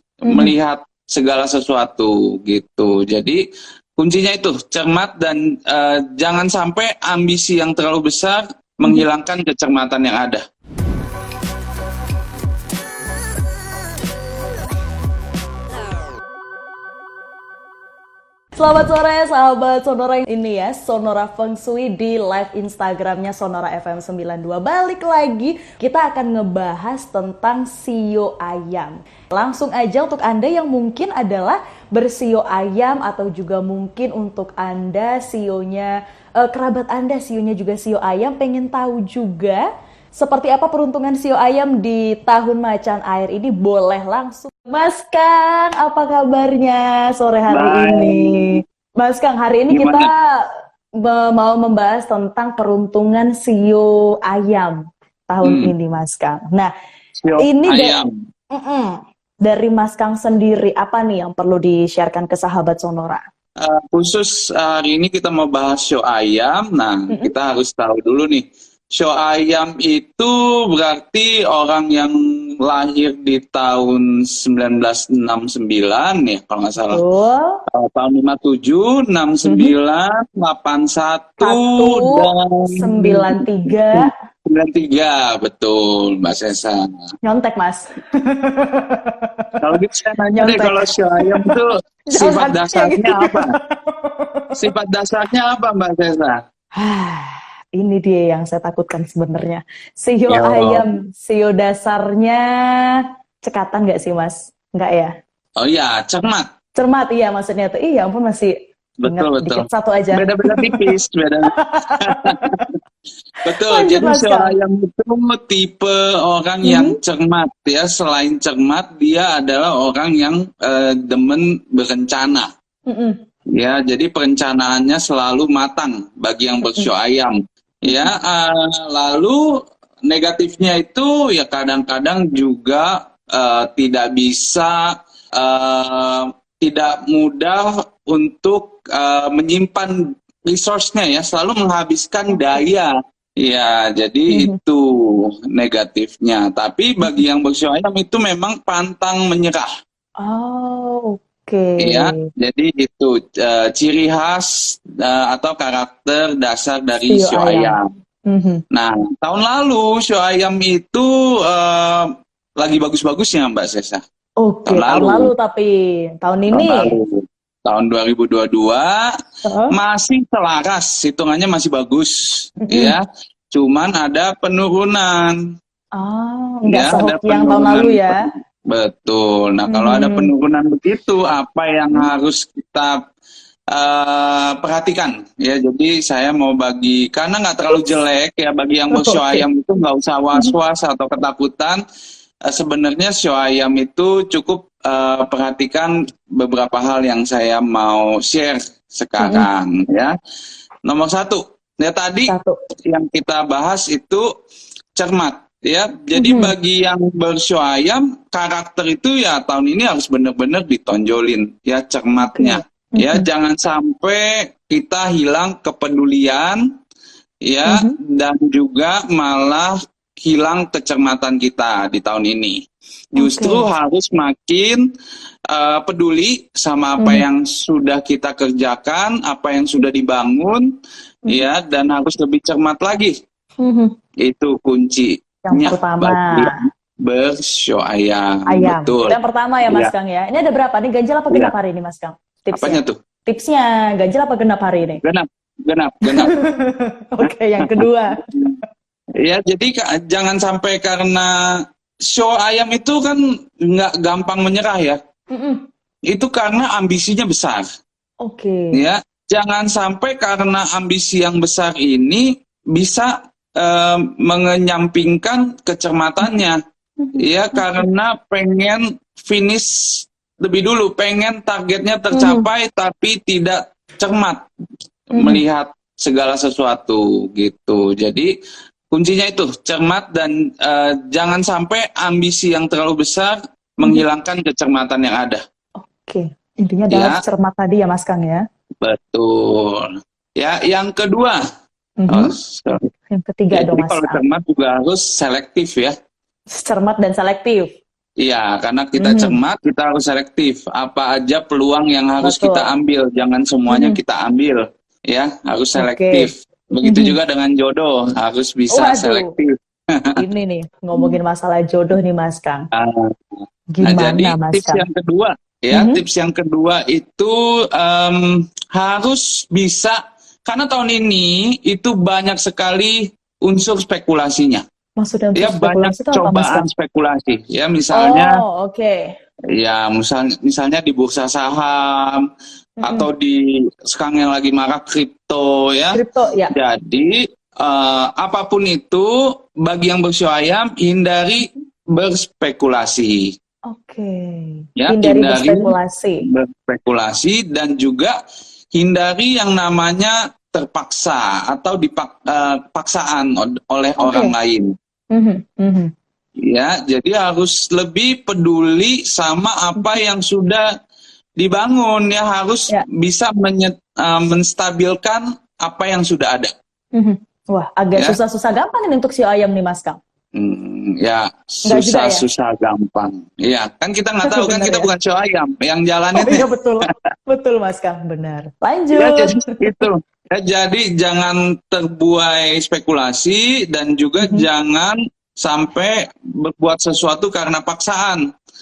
melihat segala sesuatu gitu. Jadi kuncinya itu cermat dan eh, jangan sampai ambisi yang terlalu besar menghilangkan kecermatan yang ada. Selamat sore sahabat Sonora ini ya Sonora Feng Shui di live Instagramnya Sonora FM 92 Balik lagi kita akan ngebahas tentang sio ayam. Langsung aja untuk Anda yang mungkin adalah bersio ayam Atau juga mungkin untuk Anda sionya eh, kerabat Anda sionya juga sio ayam Pengen tahu juga seperti apa peruntungan sio ayam di tahun macan air ini boleh langsung. Mas Kang, apa kabarnya sore hari Baik. ini? Mas Kang, hari ini Gimana? kita mau membahas tentang peruntungan sio ayam tahun Hmm. ini, Mas Kang. Nah, Sio Ini dari- ayam. mm-mm, dari Mas Kang sendiri, apa nih yang perlu di-sharekan ke sahabat Sonora? Eh, khusus hari ini kita mau bahas show ayam. Nah, Mm-mm. kita harus tahu dulu nih. Show ayam itu berarti orang yang lahir di tahun 1969 ya, kalau nggak salah. Betul. Eh, tahun 57, 69, 81, Satu, dan 93 93. Betul, Mbak Sesa. nyontek, Mas. Kalau gitu saya nanya deh, Nyontek. kalau show ayam itu sifat dasarnya gitu. apa? Sifat dasarnya apa, Mbak Sesa? Ini dia yang saya takutkan sebenarnya. Sio Yo. ayam, sio dasarnya cekatan nggak sih mas? Nggak ya? Oh iya, cermat. Cermat iya maksudnya tuh. Iya ampun masih Betul, ingat betul. dikit satu aja. Beda-beda tipis, beda. Betul, Lanjut, jadi Kang. ayam itu tipe orang Mhm. yang cermat ya. Selain cermat, dia adalah orang yang eh, demen berencana. Mm-mm. Ya, jadi perencanaannya selalu matang bagi yang bershow ayam. Ya, eh, lalu negatifnya itu ya kadang-kadang juga eh, tidak bisa eh, tidak mudah untuk eh, menyimpan resource-nya ya, selalu menghabiskan daya. Ya, jadi Mhm. itu negatifnya. Tapi bagi yang bershow ayam itu memang pantang menyerah. Oh oke. Ya, jadi itu eh, ciri khas eh, atau karakter dasar dari Sio ayam. ayam. Mhm. Nah, tahun lalu show ayam itu eh, lagi bagus-bagusnya Mbak Sesa. Oke Tahun tahun lalu. lalu tapi tahun ini. Tahun lalu. Tahun 2022 Heeh. masih selaras, hitungannya masih bagus, Mm-mm. ya. Cuman ada penurunan. Ah nggak Ya, sehoki ada yang tahun lalu ya. Betul. Nah, kalau ada Hmm. penurunan begitu, apa yang harus kita eh, perhatikan? Ya, jadi saya mau bagi karena nggak terlalu jelek ya bagi yang mau show ayam itu nggak usah was-was atau ketakutan. Eh, sebenarnya show ayam itu cukup eh, perhatikan beberapa hal yang saya mau share sekarang ya. Nomor satu, ya tadi Satu. yang kita bahas itu cermat ya. Jadi Mhm. bagi yang bershow ayam karakter itu ya tahun ini harus benar-benar ditonjolin ya cermatnya. Ya Mhm. jangan sampai kita hilang kepedulian ya Mhm. dan juga malah hilang kecermatan kita di tahun ini. Justru Oke. harus makin eh, peduli sama apa Mhm. yang sudah kita kerjakan, apa yang sudah dibangun, Mhm. ya, dan harus lebih cermat lagi. Mhm. Itu kuncinya Yang pertama. bershow ayam. Ayam. Betul. Yang pertama ya Mas Iya. Kang ya. Ini ada berapa nih ganjil apa Iya. genap hari ini Mas Kang? Tipsnya. Apanya tuh? Tipsnya ganjil apa genap hari ini? Genap, genap, genap. Oke, yang kedua. Ya, jadi jangan sampai karena show ayam itu kan nggak gampang menyerah ya. Mm-mm. Itu karena ambisinya besar. Oke. Ya, jangan sampai karena ambisi yang besar ini bisa eh, mengenyampingkan kecermatannya. Ya, karena pengen finish lebih dulu, pengen targetnya tercapai tapi tidak cermat Mhm. melihat segala sesuatu gitu. Jadi kuncinya itu cermat dan eh, jangan sampai ambisi yang terlalu besar menghilangkan kecermatan yang ada. Oke. Intinya adalah Ya. cermat tadi ya Mas Kang ya. Betul. Ya, yang kedua, Mhm. Oh, sorry. Yang ketiga Ya, dong Mas kalau cermat juga harus selektif ya. Cermat dan selektif. Iya, karena kita Mhm. cermat, kita harus selektif. Apa aja peluang yang harus Betul. kita ambil, jangan semuanya Mhm. kita ambil, ya, harus selektif. Begitu Mhm. juga dengan jodoh, harus bisa Waduh. selektif. Ini nih ngomongin masalah jodoh nih Mas Kang. Ah, Gimana nah, jadi Mas tips Kang? yang kedua, ya, Mhm. tips yang kedua itu em, harus bisa, karena tahun ini itu banyak sekali unsur spekulasinya. Maksudnya untuk Ya, banyak itu apa cobaan Kang? spekulasi. Ya, misalnya Oh, oke. Ya, misal, misalnya di bursa saham Mm-mm. atau di sekarang yang lagi marak kripto ya. Kripto ya. Jadi eh, apa pun itu bagi yang bersio ayam hindari berspekulasi, Oke. Ya, Hindari hindari. berspekulasi. berspekulasi dan juga hindari yang namanya terpaksa atau dipaksaan oleh Oke. orang lain. Mhm, mhm. Ya, jadi harus lebih peduli sama apa yang sudah dibangun ya harus Ya. bisa menye- eh, menstabilkan apa yang sudah ada. Mhm. Wah, agak Ya. susah-susah gampang ini untuk si ayam nih Mas Kang. Hmm, ya juga ya? susah-susah gampang. Iya, kan kita nggak tahu kan kita ya? bukan show ayam, yang jalan Oh itu. iya betul. betul Mas Kang, benar. Lanjut. Ya, jadi itu. Ya, jadi jangan terbuai spekulasi dan juga Mhm. jangan sampai berbuat sesuatu karena paksaan.